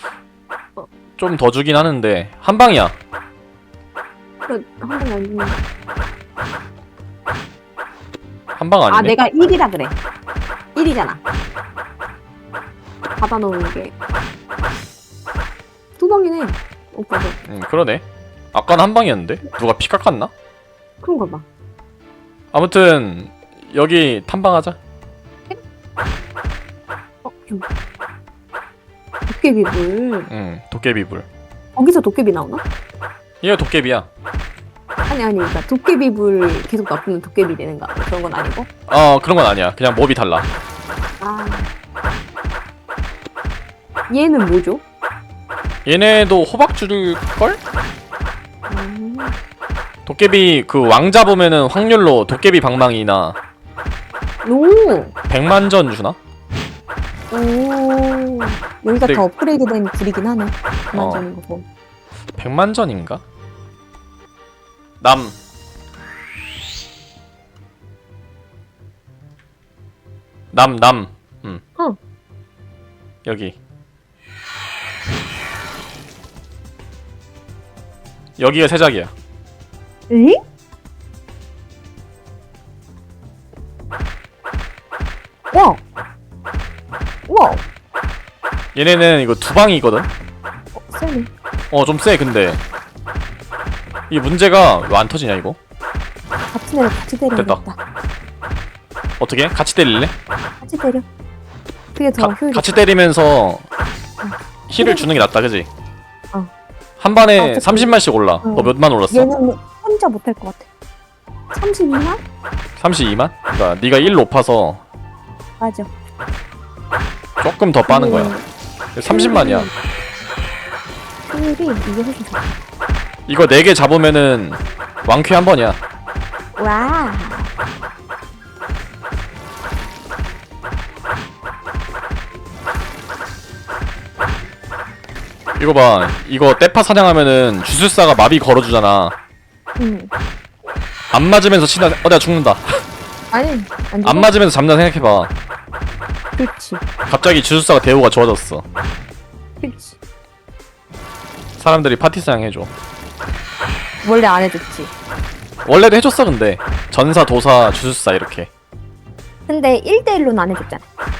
좀 더 주긴 하는데 한 방이야 그래 한번 안 주네. 한방아 아니네 내가 1이라 그래. 1이잖아. 받아 놓은 게. 두 방이네. 오빠도 음 그러네 아까는 한 방이었는데 누가 피 깎았나 그런가 봐. 아무튼 여기 탐방하자 어, 좀. 도깨비불. 음 도깨비불 거기서 도깨비 나오나? 얘가 도깨비야 아니 아니 그러니까 도깨비불 계속 나쁘면 도깨비 되는가 그런 건 아니고? 어 그런 건 아니야. 그냥 몹이 달라. 아. 얘는 뭐죠? 얘네도 호박 줄걸? 음, 도깨비 그왕 잡으면은 확률로 도깨비 방망이나 오, 백만전 주나? 오. 여기가 근데- 더 업그레이드 된 불이긴 하네. 그만 어. 저는 거 보면 백만전인가? 남 남, 남. 음. 어. 여기. 여기가 세작이야. 에? 와, 와, 얘네는 이거 두 방이거든? 어, 세네. 어, 좀 세, 근데. 이 문제가 왜 안 터지냐, 이거? 같은 애를 같이 때려야겠다. 어떻게? 같이 때릴래? 같이 때려. 그게 더 가, 효율이. 같이 때리면서 힐을 주는 게 낫다, 그지? 어. 한 반에 어차피- 30만씩 올라. 어. 너 몇만 올랐어? 얘는 혼자 못할 것 같아. 32만? 32만? 그러니까 네가 1 높아서 맞아. 조금 더 빠는 거야. 음, 30만이야. 효율이 이게 훨씬 좋아. 이거 4개 잡으면은 왕쾌 한 번이야. 와. 이거 봐. 이거 떼파 사냥하면은 주술사가 마비 걸어주잖아. 응. 안 맞으면서 치다. 어, 내가 죽는다. 아니, 안안 맞으면서 잡는다 생각해봐. 그렇지. 갑자기 주술사가 대우가 좋아졌어. 그렇지. 사람들이 파티 사냥 해줘. 원래 안 해줬지. 원래도 해줬어 근데 전사, 도사, 주술사 이렇게 근데 1대1로는 안 해줬잖아.